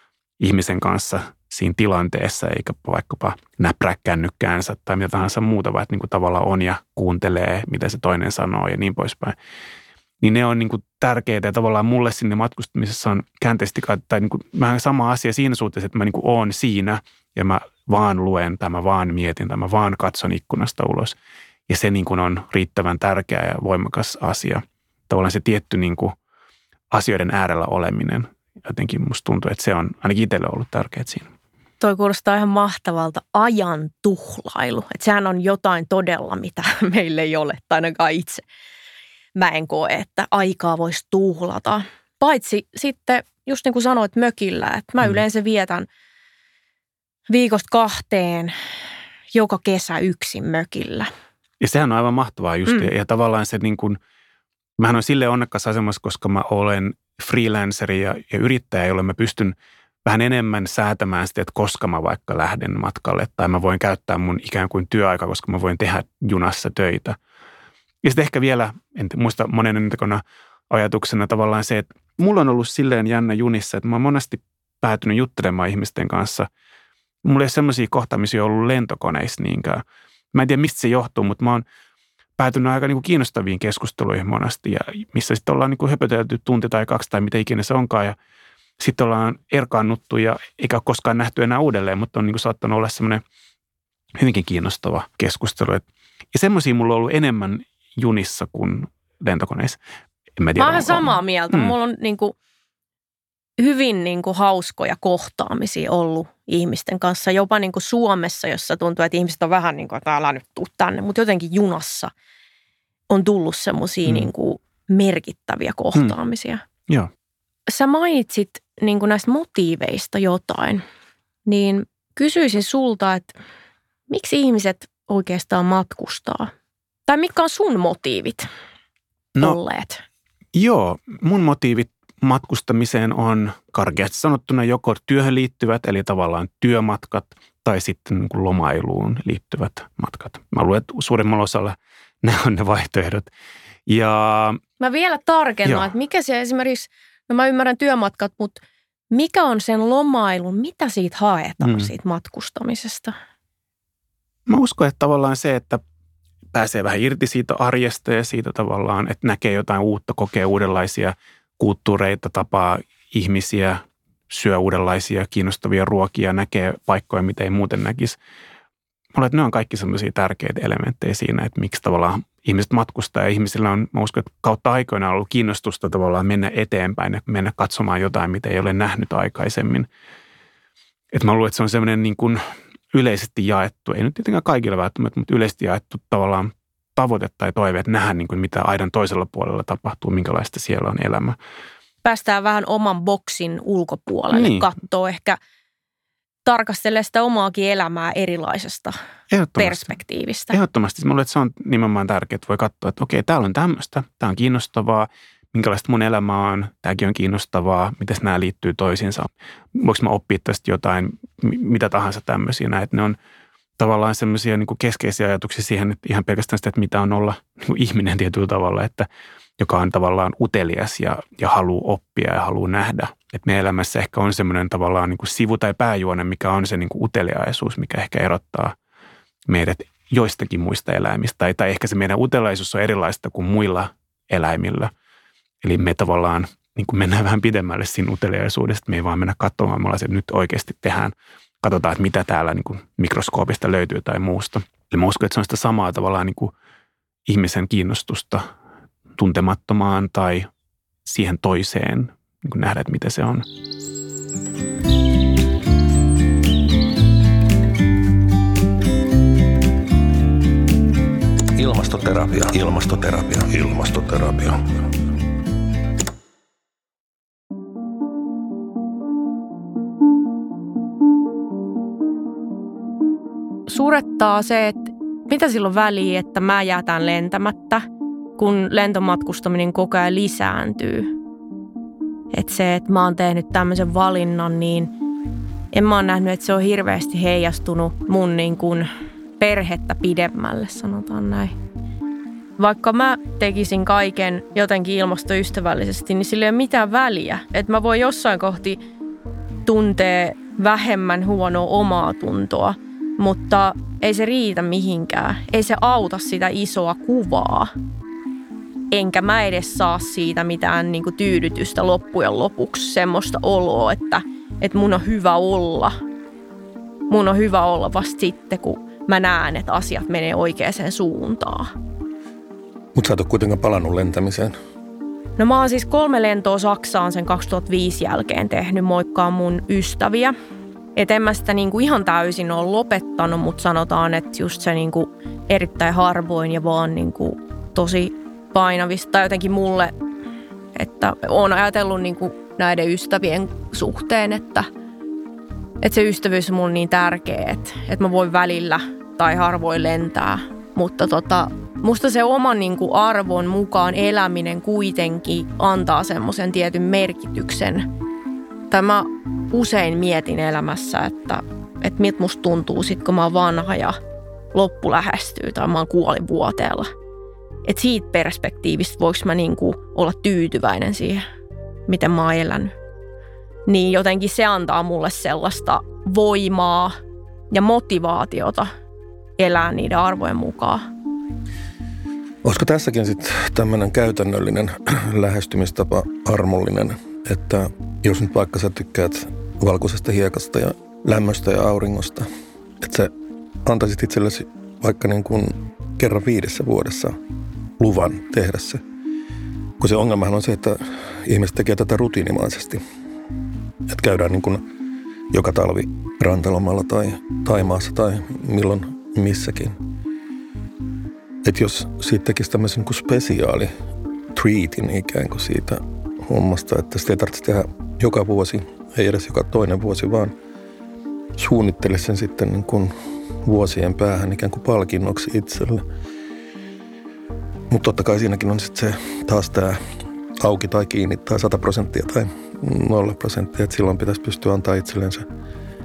ihmisen kanssa siinä tilanteessa, eikä vaikkapa näprää kännykkäänsä tai mitä tahansa muuta, vaan että niin kuin tavallaan on ja kuuntelee, mitä se toinen sanoo ja niin poispäin. Niin ne on niin kuin tärkeitä ja tavallaan mulle sinne matkustamisessa on käänteisesti tai niin kuin vähän sama asia siinä suhteessa, että mä niin kuin oon siinä ja mä vaan luen tai mä vaan mietin tai mä vaan katson ikkunasta ulos. Ja se niin kuin on riittävän tärkeä ja voimakas asia. Tavallaan se tietty niin kuin asioiden äärellä oleminen. Jotenkin musta tuntuu, että se on ainakin itselle ollut tärkeää siinä. Toi kuulostaa ihan mahtavalta ajan tuhlailu. Että sehän on jotain todella, mitä meille ei ole, tai ainakaan itse. Mä en koe, että aikaa voisi tuhlata. Paitsi sitten, just niin kuin sanoit mökillä, että mä mm. yleensä vietän – viikosta kahteen joka kesä yksin mökillä. Ja sehän on aivan mahtavaa just. Mm. Ja, ja tavallaan se niin kuin, mähän on sille onnekkaassa asemassa, koska mä olen freelanceri ja, ja yrittäjä, jolle mä pystyn vähän enemmän säätämään sitä, että koska mä vaikka lähden matkalle tai mä voin käyttää mun ikään kuin työaika, koska mä voin tehdä junassa töitä. Ja sitten ehkä vielä, en muista monen entekona ajatuksena tavallaan se, että mulla on ollut silleen jännä junissa, että mä oon monesti päätynyt juttelemaan ihmisten kanssa – Mulla ei ole semmoisia kohtaamisia ollut lentokoneissa niinkään. Mä en tiedä, mistä se johtuu, mutta mä oon päätynyt aika niin kuin kiinnostaviin keskusteluihin monesti, ja missä sitten ollaan niin kuin höpötelty tunti tai kaksi tai mitä ikinä se onkaan, ja sitten ollaan erkaannuttu ja eikä ole koskaan nähty enää uudelleen, mutta on niin kuin saattanut olla semmoinen hyvinkin kiinnostava keskustelu. Ja semmoisia mulla on ollut enemmän junissa kuin lentokoneissa. En mä, tiedä, mä oon samaa mieltä. Mm. Mulla on niin kuin hyvin niin kuin hauskoja kohtaamisia ollut ihmisten kanssa, jopa niin kuin Suomessa, jossa tuntuu, että ihmiset on vähän niin kuin, että älä nyt tuu tänne, mutta jotenkin junassa on tullut semmoisia mm. niin kuin merkittäviä kohtaamisia. Mm. Joo. Sä mainitsit niin kuin näistä motiiveista jotain, niin kysyisin sulta, että miksi ihmiset oikeastaan matkustaa? Tai mitkä on sun motiivit No olleet? joo, mun motiivit matkustamiseen on karkeasti sanottuna joko työhön liittyvät, eli tavallaan työmatkat, tai sitten niin kuin lomailuun liittyvät matkat. Mä luulen, että suurimmalla osalla nämä on ne vaihtoehdot. Ja Mä vielä tarkennan, Joo. että mikä se esimerkiksi, no mä ymmärrän työmatkat, mutta mikä on sen lomailun, mitä siitä haetaan Mm. siitä matkustamisesta? Mä uskon, että tavallaan se, että pääsee vähän irti siitä arjesta ja siitä tavallaan, että näkee jotain uutta, kokee uudenlaisia kulttuureita, tapaa ihmisiä, syö uudenlaisia kiinnostavia ruokia, näkee paikkoja, mitä ei muuten näkisi. Mä luulen, että ne on kaikki semmoisia tärkeitä elementtejä siinä, että miksi tavallaan ihmiset matkustaa ja ihmisillä on, mä uskon, että kautta aikoina on ollut kiinnostusta tavallaan mennä eteenpäin ja mennä katsomaan jotain, mitä ei ole nähnyt aikaisemmin. Että mä luulen, että se on semmoinen niin kuin yleisesti jaettu, ei nyt tietenkään kaikille välttämättä, mutta yleisesti jaettu tavallaan tavoite tai toive, että nähdään niin kuin mitä aidan toisella puolella tapahtuu, minkälaista siellä on elämä. Päästään vähän oman boksin ulkopuolelle, niin. Katsoo ehkä, tarkastelee sitä omaakin elämää erilaisesta Ehdottomasti. perspektiivistä. Ehdottomasti. Mä luulen, että se on nimenomaan tärkeää, että voi katsoa, että okei, täällä on tämmöistä, tämä on kiinnostavaa, minkälaista mun elämä on, tämäkin on kiinnostavaa, miten nämä liittyy toisiinsa. Voinko mä oppia tästä jotain, mi- mitä tahansa tämmöisiä, että ne on tavallaan semmoisia niin keskeisiä ajatuksia siihen, että ihan pelkästään sitä, että mitä on olla niin ihminen tietyllä tavalla, että joka on tavallaan utelias ja, ja haluaa oppia ja haluaa nähdä. Että meidän elämässä ehkä on semmoinen tavallaan niin kuin sivu- tai pääjuone, mikä on se niin kuin uteliaisuus, mikä ehkä erottaa meidät joistakin muista eläimistä. Tai, tai ehkä se meidän uteliaisuus on erilaista kuin muilla eläimillä. Eli me tavallaan niin kuin mennään vähän pidemmälle siinä uteliaisuudesta. Me ei vaan mennä katsomaan, me että nyt oikeasti tehdään. Katsotaan, että mitä täällä niin kuin mikroskoopista löytyy tai muusta. Eli mä uskon, että se on sitä samaa tavallaan niin kuin ihmisen kiinnostusta tuntemattomaan tai siihen toiseen, niin kuin nähdä, että mitä se on. Ilmastoterapia, ilmastoterapia, ilmastoterapia. Surettaa se, että mitä silloin väliä, että mä jätän lentämättä, kun lentomatkustaminen koko ajan lisääntyy. Että se, että mä oon tehnyt tämmöisen valinnan, niin en mä oon nähnyt, että se on hirveästi heijastunut mun niin kuin perhettä pidemmälle, sanotaan näin. Vaikka mä tekisin kaiken jotenkin ilmastoystävällisesti, niin sillä ei ole mitään väliä. Että mä voin jossain kohti tuntee vähemmän huonoa omaa tuntoa, mutta ei se riitä mihinkään. Ei se auta sitä isoa kuvaa. Enkä mä edes saa siitä mitään niin kuin tyydytystä loppujen lopuksi semmoista oloa, että, että mun on hyvä olla. Mun on hyvä olla vasta sitten, kun mä näen, että asiat menee oikeaan suuntaan. Mutta sä et ole kuitenkaan palannut lentämiseen. No mä oon siis kolme lentoa Saksaan sen 2005 jälkeen tehnyt moikkaa mun ystäviä. Et en mä sitä niinku ihan täysin ole lopettanut, mutta sanotaan, että just se niinku erittäin harvoin ja vaan niinku tosi painavista. Jotenkin mulle, että oon ajatellut niinku näiden ystävien suhteen, että, että se ystävyys on mulle niin tärkeä, että, että mä voin välillä tai harvoin lentää. Mutta tota, musta se oman niin kuin arvon mukaan eläminen kuitenkin antaa semmoisen tietyn merkityksen. Tai mä usein mietin elämässä, että, että miltä musta tuntuu sit, kun mä oon vanha ja loppu lähestyy tai mä oon kuolivuoteella. Että siitä perspektiivistä voiko mä niin kuin olla tyytyväinen siihen, miten mä oon elänyt. Niin jotenkin se antaa mulle sellaista voimaa ja motivaatiota elää niiden arvojen mukaan. Olisiko tässäkin sitten tämmöinen käytännöllinen lähestymistapa armollinen, että jos nyt vaikka sä tykkäät valkoisesta hiekasta ja lämmöstä ja auringosta, että sä antaisit itsellesi vaikka niin kuin kerran viidessä vuodessa luvan tehdä se. Kun se ongelmahan on se, että ihmiset tekee tätä rutiinimaisesti. Että käydään niin kuin joka talvi rantalomalla tai Taimaassa tai milloin missäkin. Että jos siitä tekisi tämmöisen niin spesiaali treatin ikään kuin siitä hommasta, että sitä ei tarvitse tehdä joka vuosi, ei edes joka toinen vuosi, vaan suunnittele sen sitten niin kuin vuosien päähän ikään kuin palkinnoksi itselle. Mutta totta kai siinäkin on sitten se taas tämä auki tai kiinni tai 100 prosenttia tai 0 prosenttia. Että silloin pitäisi pystyä antaa itselleen se